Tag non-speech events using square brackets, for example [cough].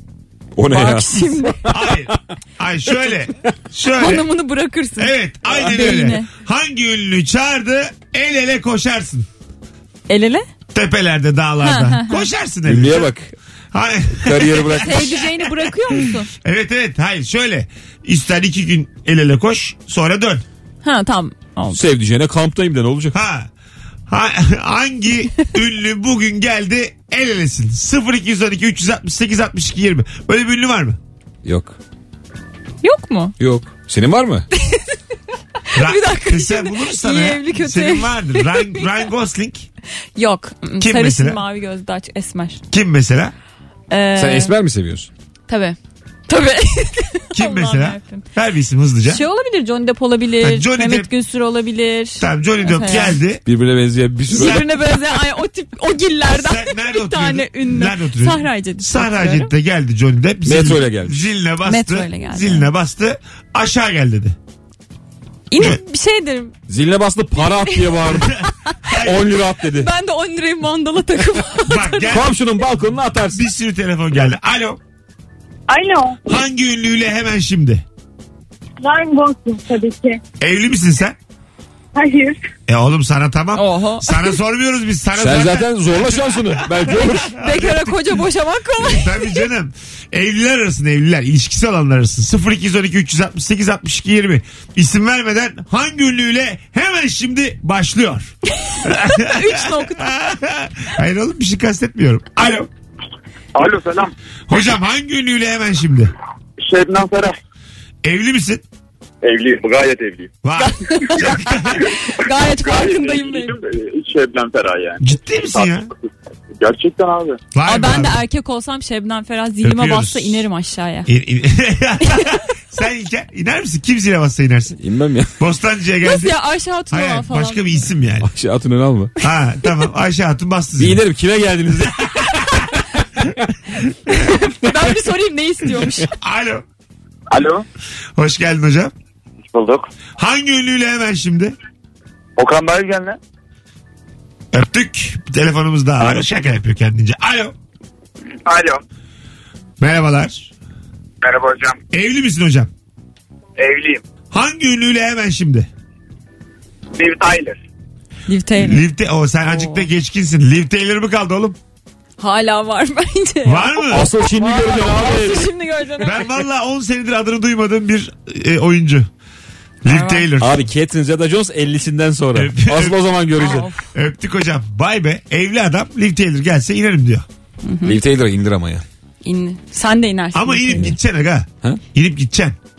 O ne ya? Bak şimdi Hayır. Hayır şöyle. Şöyle. [laughs] hanımını bırakırsın. Evet aynen Beyine. öyle. Hangi ünlü çağırdı el ele koşarsın. El ele. Tepelerde dağlarda. koşarsın el ele. Ünlüye bak. Hayır. [laughs] Kariyeri bırakmış. Sevdiceğini bırakıyor musun? Evet evet hayır şöyle. İster iki gün el ele koş sonra dön. Ha tamam. Oldu. Sevdiceğine kamptayım de ne olacak? Ha. Ha- [laughs] hangi ünlü bugün geldi el elesin? 0212 368 62 20. Böyle bir ünlü var mı? Yok. Yok mu? Yok. Senin var mı? Ra- [laughs] Bir dakika Kız Sen şimdi. bulur sana. İyi ya. evli, kötü Senin evli. vardır. [laughs] Ryan, Ryan Gosling Yok. Kim Sarışın mesela? mavi gözlü aç esmer. kim mesela? Ee, Sen esmer mi seviyorsun? Tabii. Tabii. Kim Allah'ım mesela? yarabbim. Ver bir isim hızlıca. Şey olabilir Johnny Depp olabilir. Ha, Johnny Mehmet Depp. Günsür olabilir. Tamam Johnny Depp Mesela. geldi. Birbirine benzeyen bir sürü. Birbirine benzeyen ay, o tip o gillerden Sen nerede bir tane oturuyordun? ünlü. Nerede oturuyordun? Sahracı'da oturuyorum. Sahracet'te geldi Johnny Depp. Zil- Metro ile geldi. Ziline bastı. Metro ile geldi. Ziline bastı. Aşağı gel dedi. İnip bir şey derim. Ziline bastı para at diye [laughs] bağırdı. 10 lira at dedi. Ben de 10 lirayı [laughs] mandala takıp Bak gel. Komşunun balkonuna atarsın. bir sürü telefon geldi. Alo. Alo. Hangi ünlüyle hemen şimdi? Ryan Gosling tabii ki. Evli misin sen? şey? Hayır. E oğlum sana tamam. Oho. Sana sormuyoruz biz. Sana Sen zaten zorla şansını. Belki olur. bekara koca boşamak [laughs] kolay. E, Tabii canım. Evliler arasında evliler. ilişkisi olanlar arasında. 0212 368 62 20. İsim vermeden hangi ünlüyle hemen şimdi başlıyor. 3 nokta. [laughs] Hayır oğlum bir şey kastetmiyorum. Alo. Alo selam. Hocam hangi ünlüyle hemen şimdi? Şebnem Ferah. Evli misin? Evliyim gayet evliyim. [laughs] Var. Gayet farkındayım benim. Şebnem Ferah yani. Ciddi misin ya? Gerçekten abi. Var Aa, mı ben de abi? erkek olsam Şebnem Ferah zilime Öpüyoruz. bassa inerim aşağıya. İn- in- [laughs] Sen iner, iner misin? Kim zile bassa inersin? İnmem ya. [laughs] Bostancı'ya geldi. Nasıl ya aşağı Hayır, tutma falan. başka bir isim yani. Ayşe atın ön alma. Ha tamam Ayşe Hatun bastı Bir zile. inerim kime [laughs] geldiniz? diye. Ben bir sorayım [laughs] ne istiyormuş. [laughs] Alo. Alo. Hoş geldin hocam. Hoş bulduk. Hangi ünlüyle hemen şimdi? Okan Bayülgen'le. Öptük. Bir Telefonumuz daha var. Şaka yapıyor kendince. Alo. Alo. Merhabalar. Merhaba hocam. Evli misin hocam? Evliyim. Hangi ünlüyle hemen şimdi? Liv Tyler. Liv Taylor. Liv Ta- o sen azıcık da geçkinsin. Liv Taylor mı kaldı oğlum? Hala var bence. Var mı? Asıl şimdi göreceğim abi. Şimdi göreceksin. Ben valla 10 senedir adını duymadığım bir e, oyuncu. Liv Taylor. Abi Catherine Zeta-Jones 50'sinden sonra. Evet. Asıl o zaman göreceğim. Öptük hocam. Vay be. Evli adam Liv Taylor gelse inerim diyor. Liv Taylor'ı indir ama ya. İn. Sen de inersin. Ama Liv inip Taylor. gideceksin aga. Ha? İnip gideceksin.